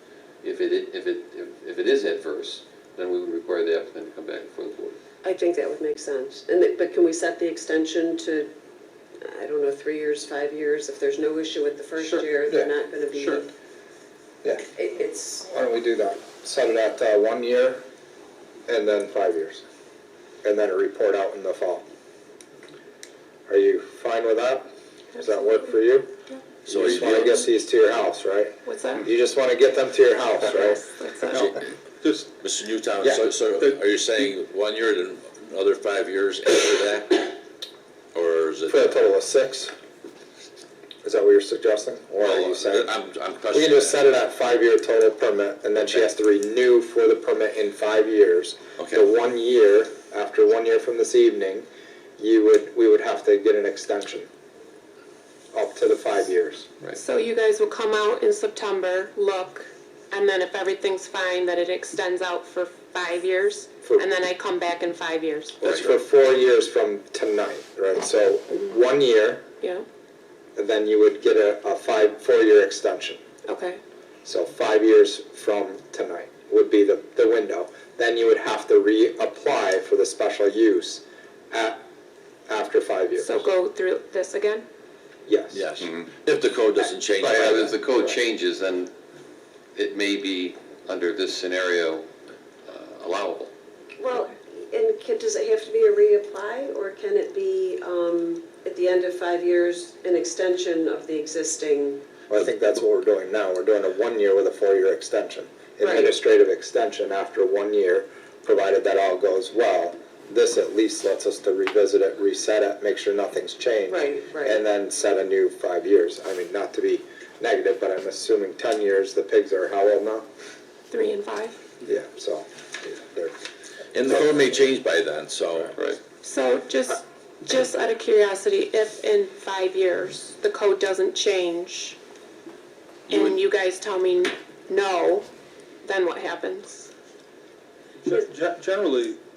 If it, if it, if- if it is adverse, then we would require the applicant to come back before the board. I think that would make sense. And, it- but can we set the extension to, I don't know, three years, five years? If there's no issue with the first Sure, year, they're yeah, not gonna be. sure. It- Yeah, It's, why don't we do that? Set it at uh, one year and then five years. And then a report out in the fall. Are you fine with that? Does that work for you? So You you just want to get these to your house, right? what's that? You just want to get them to your house, right? That's it. Now, just, Mr. Newtown, Yeah. so, so are you saying one year, then another five years after that? Or is it? For a total of six? Is that what you're suggesting? Or are you saying? I'm, I'm We can questioning. just set it at five-year total permit, and then she has to renew for the permit in five years. Okay. The one year, after one year from this evening, you would, we would have to get an extension up to the five years. So you guys will come out in September, look, and then if everything's fine, that it extends out for five years, For- and then I come back in five years. That's for four years from tonight, right? So one year, Yeah, and then you would get a, a five, four-year extension. okay, So five years from tonight would be the, the window. Then you would have to reapply for the special use at, after five years. so go through this again? Yes. Yes, if the code doesn't change. Right, by yeah, then. if the code changes, then it may be, under this scenario, uh, allowable. well, and can, does it have to be a reapply or can it be, um, at the end of five years, an extension of the existing? Well, I think that's what we're doing now. We're doing a one year with a four year extension. Right. Administrative extension after one year, provided that all goes well. This at least lets us to revisit it, reset it, make sure nothing's changed. Right, right. And then set a new five years. I mean, not to be negative, but I'm assuming ten years, the pigs are how old now? Three and five? Yeah, so, they're, And the code may change by then, so. Right. So just, just out of curiosity, if in five years the code doesn't change and you guys tell me no, then what happens? Ge- ge- Generally,